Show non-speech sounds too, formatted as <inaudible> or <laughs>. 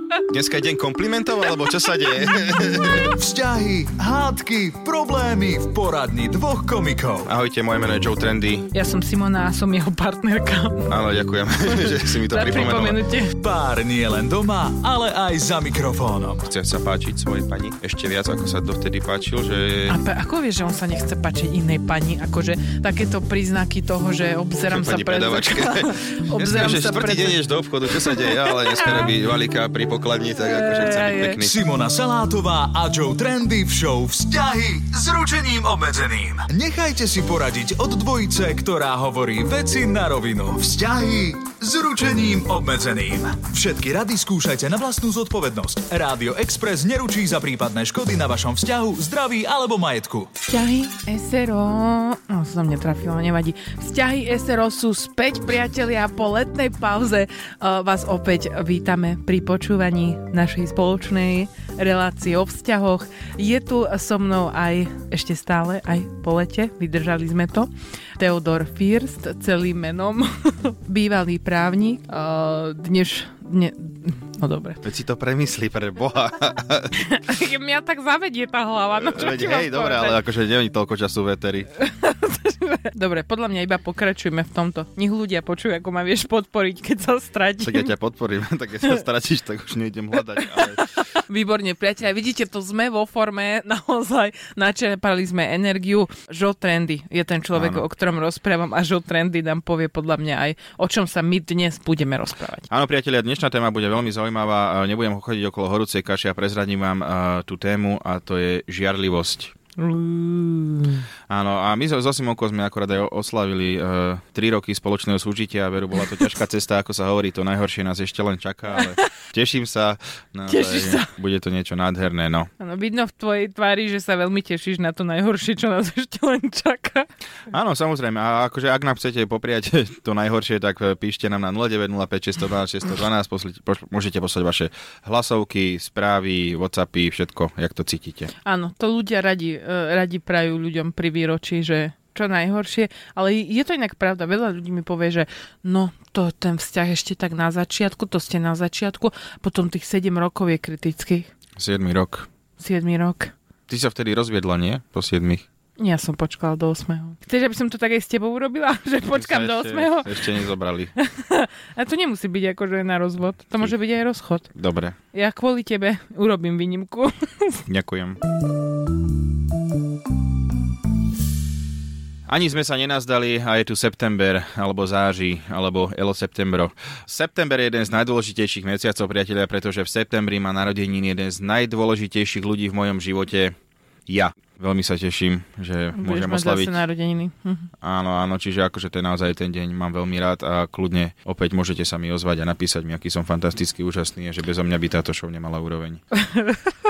dneska je deň komplimentov, alebo čo sa <laughs> deje? Vzťahy, hádky, problémy v poradni dvoch komikov. Ahojte, moje meno je Joe Trendy. Ja som Simona a som jeho partnerka. Áno, ďakujem, <laughs> že si mi to Za pripomenul. pripomenutie. Pár nie len doma, ale aj za mikrofónom. Chce sa páčiť svojej pani ešte viac, ako sa dovtedy páčil, že... A pe- ako vieš, že on sa nechce páčiť inej pani? Akože takéto príznaky toho, že obzerám sa Pani pred predavačke. <laughs> obzerám že sa štvrtý deň pred... ješ do obchodu, čo sa <laughs> deje, ale dneska robí valika pri pokladni, tak akože chce byť Aj, aj. pekný. Simona Salátová a Joe Trendy v show Vzťahy s ručením obmedzeným. Nechajte si poradiť od dvojice, ktorá hovorí veci na rovinu. Vzťahy s ručením obmedzeným. Všetky rady skúšajte na vlastnú zodpovednosť. Rádio Express neručí za prípadné škody na vašom vzťahu, zdraví alebo majetku. Vzťahy SRO... No, som netrafila, nevadí. Vzťahy SRO sú späť, priatelia. Po letnej pauze eh, vás opäť vítame pri počúvaní našej spoločnej relácie o vzťahoch. Je tu so mnou aj ešte stále, aj po lete. Vydržali sme to. Teodor First, celým menom. <laughs> Bývalý právnik. eh, Dneš... Dne, no dobre. Veď si to premyslí pre <laughs> Boha. <laughs> Mňa tak zavedie tá hlava. No, čo Veď, ti mám hej, dobre, povedať? ale akože není toľko času v eteri. Dobre, podľa mňa iba pokračujme v tomto. Nech ľudia počujú, ako ma vieš podporiť, keď sa Tak ja stratím. ťa podporím, <laughs> tak keď sa stratíš, tak už nejdem hľadať. Ale... <laughs> Výborne, priatelia, vidíte, to sme vo forme, <laughs> naozaj načerpali sme energiu. Žo Trendy je ten človek, Áno. o ktorom rozprávam a Žo Trendy nám povie podľa mňa aj, o čom sa my dnes budeme rozprávať. Áno, priatelia, dnešná téma bude veľmi zaujímavá. E, Nebudem chodiť okolo horúcej kaše a prezradím vám e, tú tému a to je žiarlivosť. Áno, a my so so Simonkou sme akorát aj o- oslavili 3 roky spoločného súžitia a veru, bola to ťažká cesta, ako sa hovorí, to najhoršie nás ešte len čaká, ale teším sa. No, Tešíš sa. Bude to niečo nádherné, no. Áno, vidno v tvojej tvári, že sa veľmi tešíš na to najhoršie, čo nás ešte len čaká. Áno, samozrejme. A akože ak nám chcete popriať <laughs> to najhoršie, tak e, píšte nám na 0905 612 612, poslite, poš- môžete poslať vaše hlasovky, správy, Whatsappy, všetko, jak to cítite. Áno, to ľudia radi, e, radi prajú ľuďom pri výročí, že čo najhoršie, ale je to inak pravda. Veľa ľudí mi povie, že no, to ten vzťah ešte tak na začiatku, to ste na začiatku, potom tých 7 rokov je kritických. 7 rok. 7 rok. Ty sa vtedy rozviedla, nie? Po 7. Ja som počkala do 8. Chceš, aby som to tak aj s tebou urobila? <laughs> Že počkam do 8. Ešte <laughs> nezobrali. A to nemusí byť akože na rozvod. To môže byť aj rozchod. Dobre, Ja kvôli tebe urobím výnimku. ďakujem. Ani sme sa nenazdali a je tu september, alebo záži, alebo elo septembro. September je jeden z najdôležitejších mesiacov, priatelia, pretože v septembri má narodeniny jeden z najdôležitejších ľudí v mojom živote. Ja. Veľmi sa teším, že môžem Budeš mať oslaviť. Zase narodeniny. Mhm. Áno, áno, čiže akože to je naozaj ten deň, mám veľmi rád a kľudne opäť môžete sa mi ozvať a napísať mi, aký som fantastický, úžasný a že bezo mňa by táto show nemala úroveň.